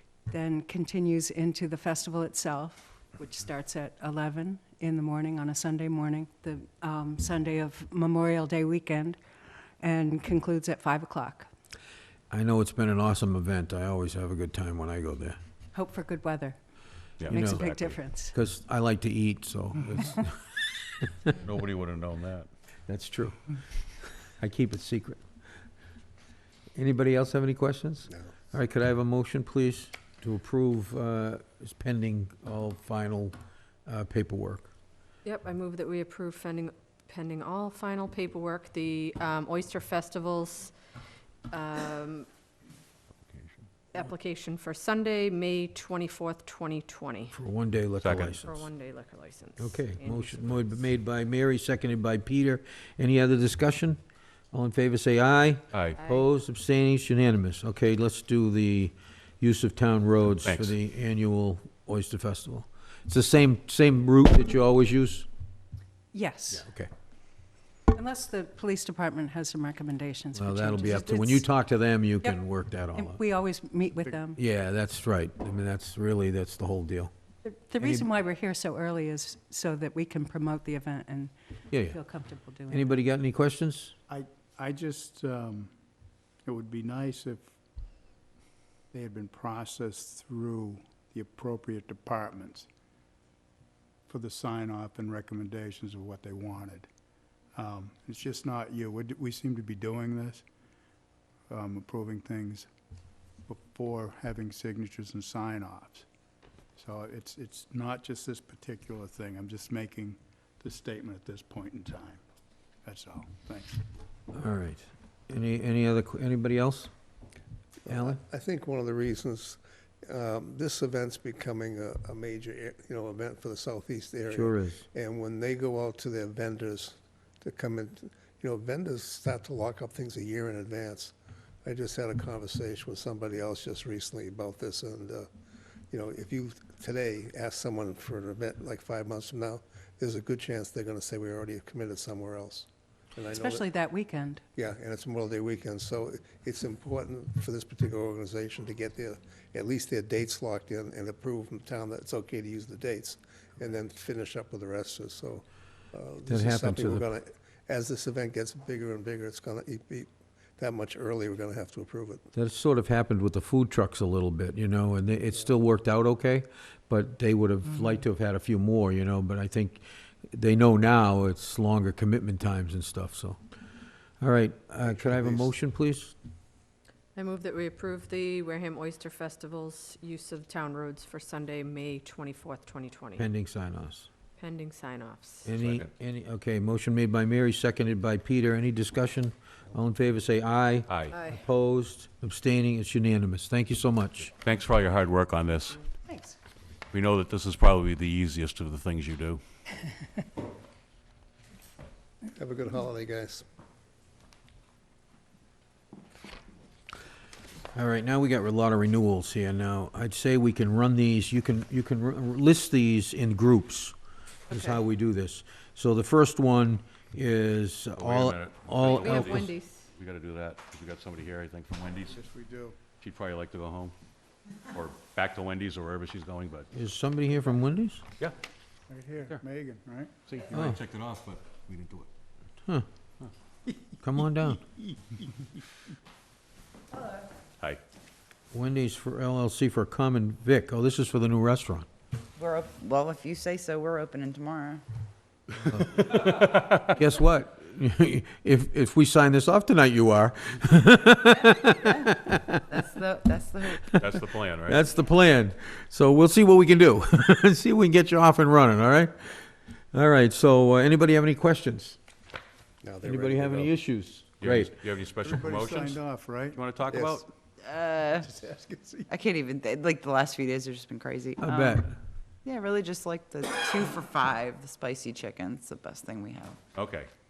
then continues into the festival itself, which starts at 11 in the morning on a Sunday morning, the um, Sunday of Memorial Day weekend, and concludes at 5 o'clock. I know it's been an awesome event. I always have a good time when I go there. Hope for good weather. Yeah, Makes a big exactly. difference. Because I like to eat, so it's, Nobody would have known that. that's true. I keep it secret. Anybody else have any questions? No. All right, could I have a motion, please, to approve uh, is pending all final uh, paperwork? Yep, I move that we approve pending, pending all final paperwork, the um, Oyster Festival's um, application for Sunday, May 24th, 2020, For a one-day liquor Second. license. for a one-day liquor license. Okay, and motion use of mo- made by Mary, seconded by Peter. Any other discussion? All in favor, say aye. Aye. Aye. Opposed, abstaining, it's unanimous. Okay, let's do the use of town roads for Thanks. the annual Oyster Festival. It's the same, same route that you always use? Yes, Okay. unless the police department has some recommendations for Well, changes. that'll be up to, when you It's- talk e- to them, you Yep. can work that all and out. We always meet with them. Yeah, that's right. I mean, that's really, that's the whole deal. The- The Any- reason why we're here so early is so that we can promote the event and Yeah, yeah. feel comfortable doing it. Anybody got any questions? I just, um, it would be nice if they had been processed through the appropriate departments for the sign-off and recommendations of what they wanted. Um, It's just not you. We d- We seem to be doing this, um, approving things before having signatures and sign-offs. So it's, it's not just this particular thing. I'm just making the statement at this point in time. That's all. Thanks. All right. Any, any other, que- anybody else? Alan? I think one of the reasons um, this event's becoming a, a major, e- you know, event for the southeast area. Sure is. And when they go out to their vendors to come in, you know, vendors start to lock up things a year in advance. I just had a conversation with somebody else just recently about this, and, uh, you know, if you today ask someone for an event like five months from now, there's a good chance they're gonna say we already committed somewhere else. And I know that- Especially that weekend. yeah, and it's Memorial Day weekend, so it- it's important for this particular organization to get their, at least their dates locked in and approve from town that it's okay to use the dates, and then finish up with the rest, of so. uh, happened this is to something we're the- gonna. As this event gets bigger and bigger, it's gonna it be, that much earlier, we're gonna have to approve it. That sort of happened with the food trucks a little bit, you know, and it- it still worked out okay, but they would have liked to have had a few more, you know, but I think they know now it's longer commitment times and stuff, so. All right, uh, could I have a At least. motion, please? I move that we approve the Wareham Oyster Festival's use of town roads for Sunday, May 24th, 2020, Pending sign-offs. pending sign-offs. Any, Second. any, okay, motion made by Mary, seconded by Peter. Any discussion? All in favor, say aye. Aye. Aye. Opposed, abstaining, it's unanimous. Thank you so much. Thanks for all your hard work on this. Thanks. We know that this is probably the easiest of the things you do. Have a good holiday, guys. All right, now we got a lot of renewals here now. I'd say we can run these, you can, you can r- list these in groups, is how we do this. So the first one is all, minute. all. Wait, We have Alcohol. Wendy's. We gotta do that, 'cause we got somebody here, I think, from Wendy's. we do. She'd probably like to go home, or back to Wendy's or wherever she's going, but, Is somebody here from Wendy's? yeah. Right here, Megan, right? See, you Oh. already checked it off, but we didn't do it. Come on down. Hi. Wendy's for LLC for Common Vic. Oh, this is for the new restaurant. We're, op- well, if you say so, we're opening tomorrow. Guess what? If, if we sign this off tonight, you are. That's the, that's the hope. That's the plan, right? That's the plan. So we'll see what we can do. See if we can get you off and running, all right? All right, so uh, anybody have any questions? Anybody have any issues? You have any- Great. You have any special Everybody promotions signed you off, right? wanna talk Yes. about? Uh, Just ask and see. I can't even, th- like, the last few days have just been crazy. I Um, bet. Yeah, really just like the two for five, the spicy chicken's the best thing we have. Okay.